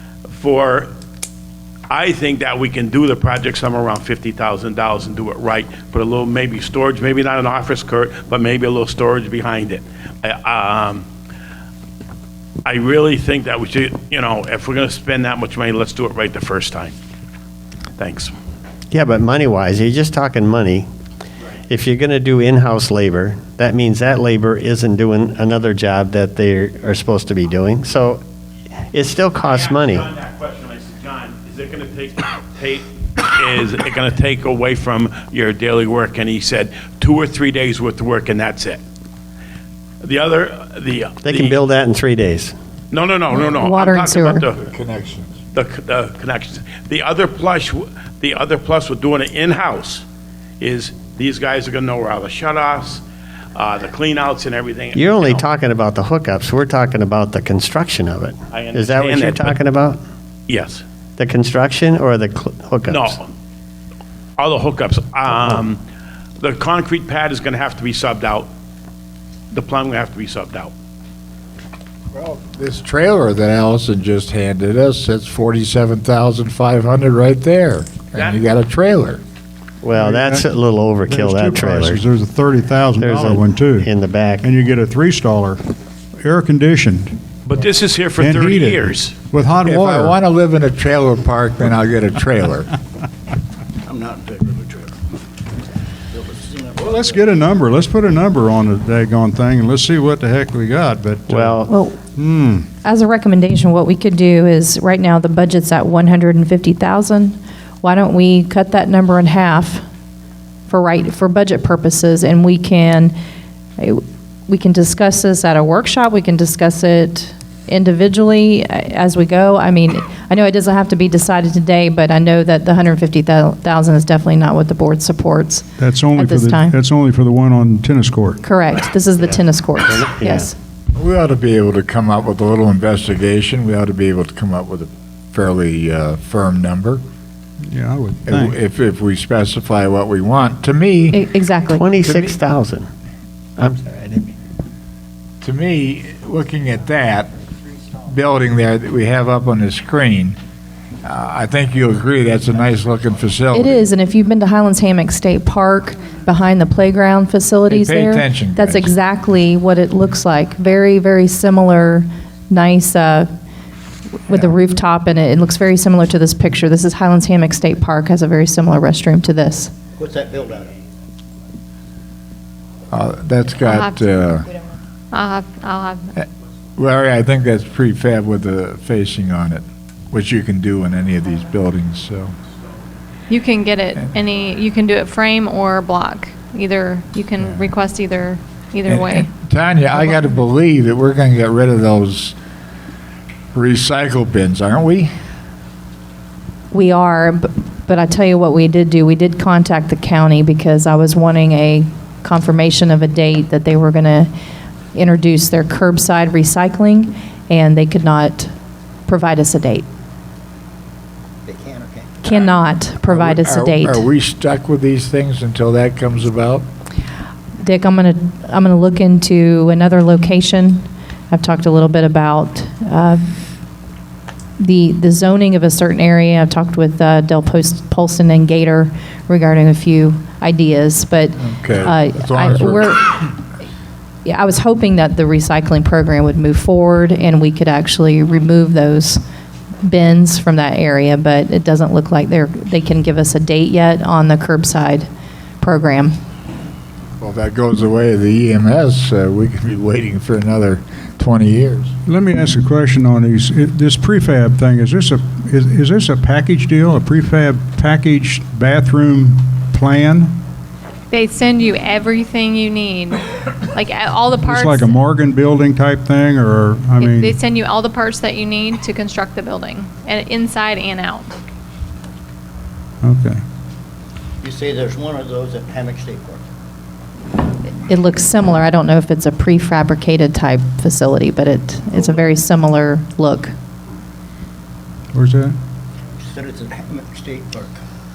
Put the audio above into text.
For, I think that we can do the project somewhere around $50,000 and do it right. Put a little maybe storage, maybe not an office, Kurt, but maybe a little storage behind it. I- um, I really think that we should, you know, if we're going to spend that much money, let's do it right the first time. Thanks. Yeah, but money wise, you're just talking money. If you're going to do in house labor, that means that labor isn't doing another job that they are supposed to be doing. So it still costs money. On that question, I said, John, is it going to take, take, is it going to take away from your daily work? And he said, two or three days worth of work and that's it. The other, the. They can build that in three days. No, no, no, no, no. I'm Water and talking about sewer. the- Connections. the, the connections. The other plus, the other plus with doing it in-house is these guys are gonna know where all the shut-offs, uh, the clean-outs and everything. You're only you know. talking about the hookups. We're talking about the construction of it. I Is that what understand you're that, but- talking about? Yes. The construction or the cl- hookups? No. All the hookups. Um, the concrete pad is gonna have to be subbed out. The plumbing will have to be subbed out. Well, this trailer that Allison just handed us, that's forty-seven thousand five hundred right there. That- And you got a trailer. Well, that's a little overkill, There's that two trailer. prices. There's a thirty thousand There's dollar one too, in the back. and you get a three staller, air conditioned But this is here for and thirty heated years. with hot If I water. want to live in a trailer park, then I'll get a trailer. I'm not in favor of a trailer. Well, let's get a number. Let's put a number on the daggone thing and let's see what the heck we got. But uh, Well, Well, Hmm. as a recommendation, what we could do is, right now, the budget's at 150,000. Why don't we cut that number in half for right, for budget purposes, and we can, eh, we can discuss this at a workshop, we can discuss it individually a- as we go. I mean, I know it doesn't have to be decided today, but I know that the 150,000 is definitely not what the board supports. that's only at for this the time. that's only for the one on tennis court. Correct, this is the tennis courts, Yeah. yes. We ought to be able to come up with a little investigation. We ought to be able to come up with a fairly uh, firm number. Yeah, I would think. If, if we specify what we want. To me, E- Exactly. twenty-six thousand. I'm sorry, I didn't mean. to me, looking at that building there that we have up on the screen, uh, I think you'll agree that's a nice-looking facility. It is, and if you've been to Highlands Hammock State Park, behind the playground facilities Hey, pay there. attention, That's guys. exactly what it looks like. Very, very similar, nice, uh, with a rooftop in it. It looks very similar to this picture. This is Highlands Hammock State Park, has a very similar restroom to this. What's that build out of? Uh, That's I'll have got, uh, eh, to- I'll have, I'll have, Larry, I think that's prefab with the facing on it, which you can do in any of these buildings, so. you can get it any, you can do it frame or block, either, you can request either, either And- way. and Tanya, I got to believe that we're going to get rid of those recycle bins, aren't we? We are, b- but I tell you what we did do, we did contact the county because I was wanting a confirmation of a date that they were going to introduce their curbside recycling, and they could not provide us a date, They can or can't? cannot provide us Are- a date. Are we stuck with these things until that comes about? Dick, I'm going to, I'm going to look into another location. I've talked a little bit about uh, the, the zoning of a certain area. I've talked with uh, Del Post- Polson and Gator regarding a few ideas, but Okay, uh, as long I- as we're- we're, yeah, I was hoping that the recycling program would move forward and we could actually remove those bins from that area, but it doesn't look like they're, they can give us a date yet on the curbside program. Well, if that goes away, the EMS, uh, we could be waiting for another 20 years. Let me ask a question on these, i- this prefab thing, is this a, is is this a package deal, a prefab package bathroom plan? They send you everything you need, like a- all the parts. It's like a Morgan building type thing, or, I They- mean? They send you all the parts that you need to construct the building, and inside and out. Okay. You say there's one of those at Hammock State Park. It looks similar. I don't know if it's a prefabricated type facility, but it, it's a very similar look. Where's that? Said it's at Hammock State Park.